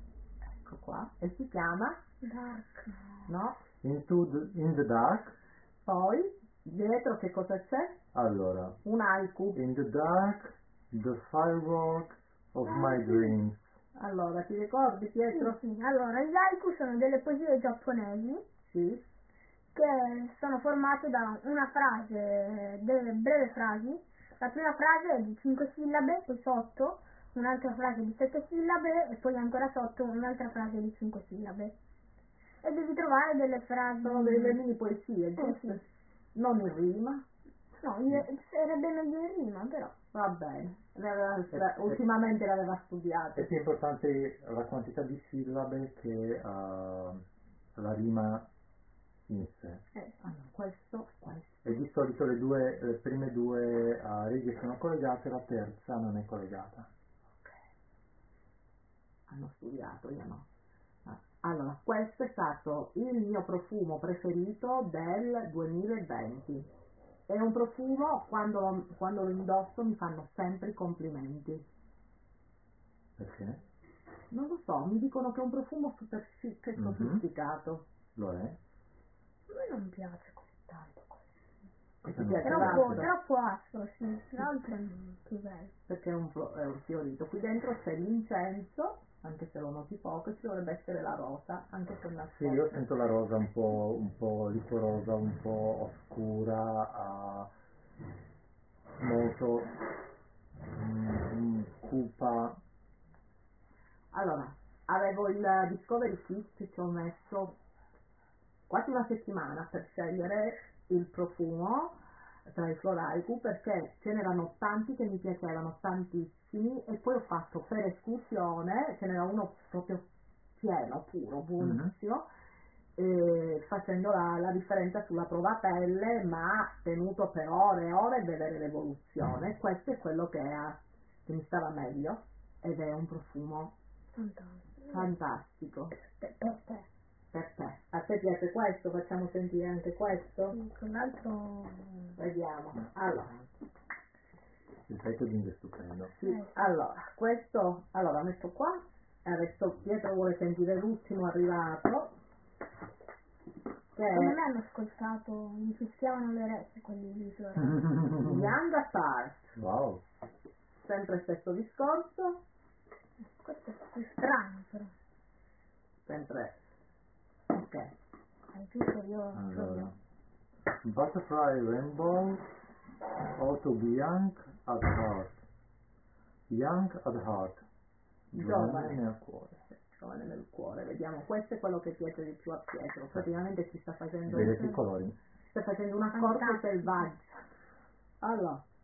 Ecco qua, e si chiama, Dark. no? Into the, in the dark? Poi, dietro che cosa c'è? Allora, Un haiku. in the dark, the firework of my dreams. Allora, ti ricordi Sì, Pietro? sì. Allora, gli haiku sono delle poesie giapponesi Sì. che sono formate da una frase, delle breve frasi. La prima frase è di 5 sillabe, poi sotto un'altra frase di 7 sillabe e poi ancora sotto un'altra frase di 5 sillabe. E devi trovare delle frasi... Sono delle mini poesie, giusto? sì. Non in rima. No, io- sarebbe meglio in rima, però. Va bene. Le aveva- Eh, le- eh. ultimamente le aveva studiate. È più importante la quantità di sillabe che eh, la rima in sé. Eh, Allora, questo e questo. E di solito le, due, le prime due eh, righe sono collegate, la terza non è collegata. Hanno studiato, io no. Ah, Allora, questo è stato il mio profumo preferito del 2020. È un profumo, quando lo- quando lo indosso mi fanno sempre i complimenti. Perché? Non lo so, mi dicono che è un profumo super chic e Mhm. sofisticato. Lo è? a me non piace così tanto. Cosa Ti piace non l'altro? Troppo, piace? troppo aspro, sì. L'altro è più bello. perché è un, flo- è un fiorito. Qui dentro c'è l'incenso, anche se lo noti poco, ci dovrebbe essere la rosa, anche se la Sì, io sento la rosa un po', un po' liquorosa, un po' oscura, ah, molto mm, cupa. Allora, avevo il Discovery Kit, ci ho messo quasi una settimana per scegliere il profumo tra i floraiku perché ce n'erano tanti che mi piacevano tantissimi e poi ho fatto per esclusione, ce n'era uno proprio pieno, puro, buonissimo, e facendo la, la differenza sulla prova pelle ma tenuto per ore e ore e vedere l'evoluzione. Questo è quello che, ha- che mi stava meglio ed è un profumo Fantastico. Ah. Fantastico. Per, per te. Per te. A te piace questo? Facciamo sentire anche questo? Sì, Con l'altro... Eh. Vediamo. Allora. Il packaging è stupendo. Sì, allora, questo, allora metto qua, adesso Pietro vuole sentire l'ultimo arrivato, che Secondo è me hanno ascoltato, mi fischiavano le orecchie quelli di Flora. Mm. Young Apart, wow. sempre stesso discorso, Questo è strano però. sempre, ok, Hai visto io... Allora. Eh, Butterfly Rainbow Auto Young at Heart. Young at Heart. Giovane. nel cuore. giovane nel cuore, vediamo, questo è quello che piace di più a Pietro, praticamente ci sta facendo, Vedete i colori? ci sta facendo una corte Fantastico. selvaggia, allora,